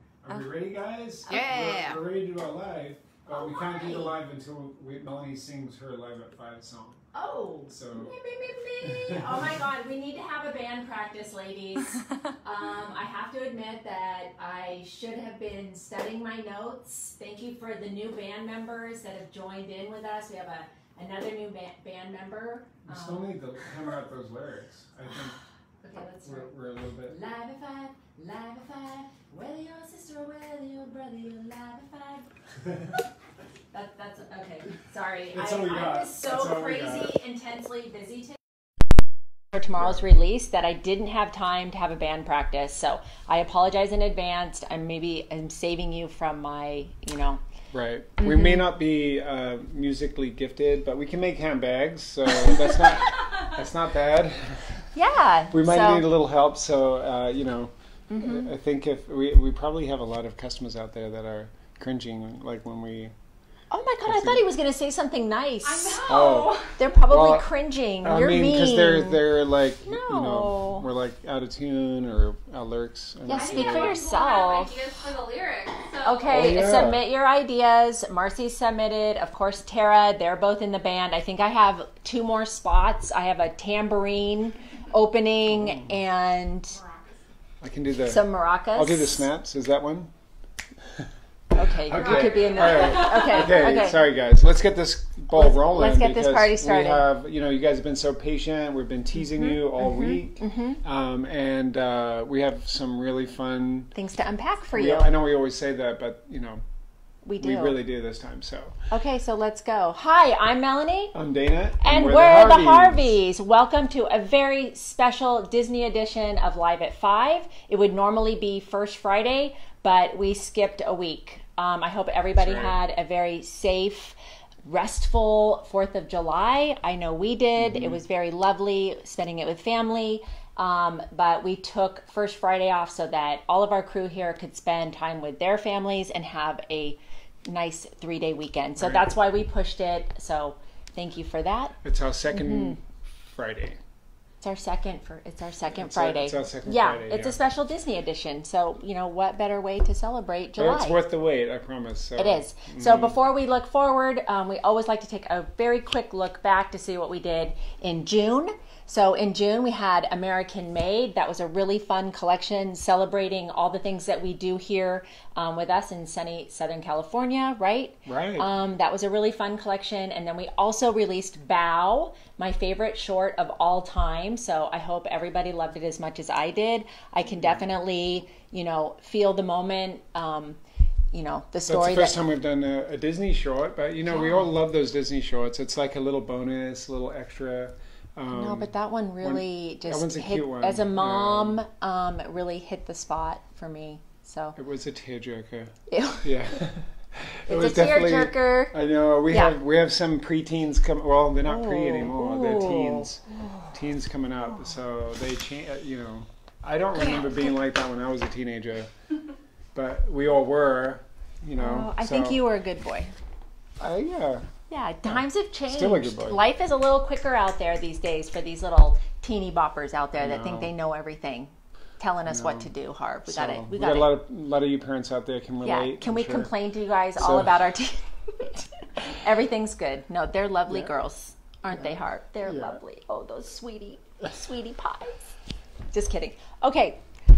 Are we ready, guys? Yeah. We're, we're ready to do our live, but we can't do the live until we, Melanie sings her live at five song. Oh. So Me, me, me, me. oh my god, we need to have a band practice, ladies. um, I have to admit that I should have been studying my notes. Thank you for the new band members that have joined in with us. We have a another new ba- band member. we still Um, need to hammer out those lyrics. I think okay, let's we're, we're a little bit. Live at five, live at five. Whether your sister or whether your brother, you're live at five. That, that's okay. Sorry, That's I, all we I was so That's crazy, got. intensely busy today for tomorrow's release that I didn't have time to have a band practice. So I apologize in advance. I'm maybe I'm saving you from my, you know. Right. We may not be uh, musically gifted, but we can make handbags, so that's not that's not bad. Yeah. We might so- need a little help, so uh, you know. Mm-hmm. I think if we we probably have a lot of customers out there that are cringing, like when we. Oh my god! I thought he was going to say something nice. I know. Oh. They're probably Well, cringing. I You're mean, mean. they're they're like you No. know we're like out of tune or out lyrics. and- Yeah, I speak for I want yourself. Ideas for the lyrics. So. Okay, Oh, yeah. submit your ideas. Marcy submitted. Of course, Tara. They're both in the band. I think I have two more spots. I have a tambourine opening and I can do the. some maracas. I'll do the snaps. Is that one? Okay, you could be in the. All right. Okay, Okay, okay. sorry guys. Let's get this ball Let's- rolling. let's get this party started. We have, you know, you guys have been so patient. We've been teasing Mm-hmm, you all week, um, and uh, we have some really fun. Things to unpack for we- you. I know we always say that, but you know, We do. we really do this time. So Okay, so let's go. Hi, I'm Melanie. I'm Dana, And we're, the, Harveys. Welcome to a very special Disney edition of Live at 5. It would normally be first Friday, but we skipped a week. Um, I hope everybody right. had a very safe, restful 4th of July. I know we did. Mm-hmm. It was very lovely spending it with family. Um, but we took First Friday off so that all of our crew here could spend time with their families and have a nice three day weekend. So Right. that's why we pushed it. So thank you for that. It's our 2nd Mm-hmm. Friday. It's our second for it's our second It's our- Friday. it's our second yeah, Friday, it's yeah. a special Disney edition. So you know what better way to celebrate July? But it's worth the wait. I promise. So. It is. So before we look forward, um, we always like to take a very quick look back to see what we did in June. So in June, we had American Made. That was a really fun collection celebrating all the things that we do here um, with us in sunny Southern California, right? Right. Um, that was a really fun collection. And then we also released Bao, my favorite short of all time. So I hope everybody loved it as much as I did. I can definitely, you know, feel the moment. Um, you know, the story. That's the first that time we've done a, a Disney short, but you know we all love those Disney shorts. It's like a little bonus, a little extra. Um, No, but that one really just one's a hit one, as a yeah. mom. Um, it really hit the spot for me. So it was a tearjerker. Ew. Yeah, it it's a tearjerker. I know we Yeah. have we have some preteens come. Well, they're not pre Ooh, anymore. They're ooh. teens. Teens coming up, so they change. You know, I don't remember being like that when I was a teenager, but we all were. You know, Oh, I think you were a good boy. I, yeah, Yeah, times have changed. Still a good boy. Life is a little quicker out there these days for these little teeny boppers out there that think they know everything, telling us what to do. Harv, we got it. We we got got a lot of a lot of you parents out there can relate. yeah. Can I'm we sure. complain to you guys all about our teen? Everything's good. No, they're lovely Yeah. girls, aren't they, Harv? They're Yeah. lovely. Oh, those sweetie, sweetie pies. Just kidding. Okay.